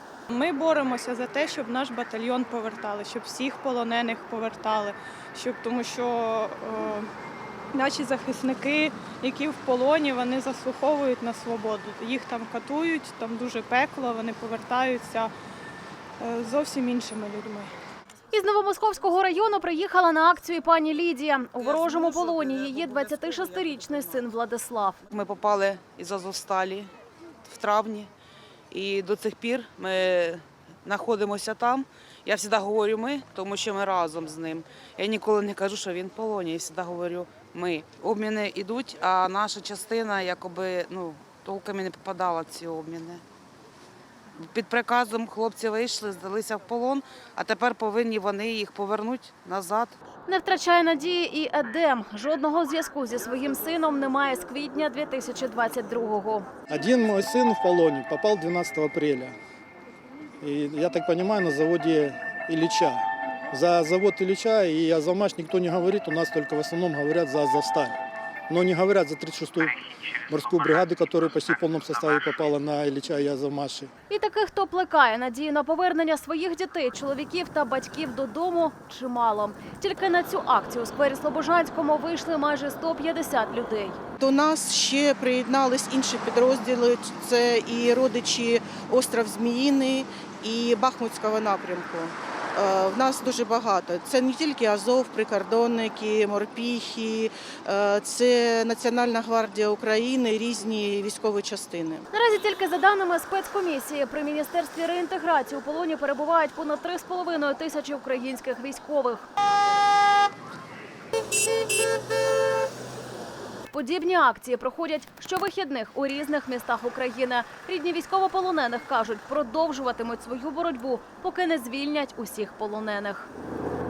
Ми боремося за те, щоб наш батальйон повертали, щоб всіх полонених повертали, щоб тому що е, наші захисники, які в полоні, вони заслуховують на свободу. Їх там катують, там дуже пекло, вони повертаються е, зовсім іншими людьми. Із Новомосковського району приїхала на акцію пані Лідія. У ворожому полоні її 26-річний син Владислав. Ми попали із Азовсталі в травні, і до цих пір ми знаходимося там. Я завжди говорю ми, тому що ми разом з ним. Я ніколи не кажу, що він в полоні. Я завжди говорю ми. Обміни йдуть, а наша частина якоби ну, толком і не попадала в ці обміни. Під приказом хлопці вийшли, здалися в полон, а тепер повинні вони їх повернути назад. Не втрачає надії і Едем. Жодного зв'язку зі своїм сином немає з квітня 2022-го. Один мой сын в полоне попал 12 апреля. И, я так понимаю, на заводе Ильича. За завод Ильича и Азовмаш никто не говорит, у нас только в основном говорят за Азовсталь. Но не говорят за 36-ю морскую бригаду, которая почти в полном составе попала на Ильича и Азовмаши. І таких, хто плекає надію на повернення своїх дітей, чоловіків та батьків додому, чимало. Тільки на цю акцію у сквері Слобожанському вийшли майже 150 людей. До нас ще приєднались інші підрозділи. Це і родичі остров Зміїний і Бахмутського напрямку. Е, В нас дуже багато. Це не тільки Азов, прикордонники, морпіхи, е, це Національна гвардія України, різні військові частини. Наразі тільки за даними спецкомісії при міністерстві реінтеграції у полоні перебувають понад 3,5 тисячі українських військових. Подібні акції проходять щовихідних у різних містах України. Рідні військовополонених кажуть, продовжуватимуть свою боротьбу, поки не звільнять усіх полонених.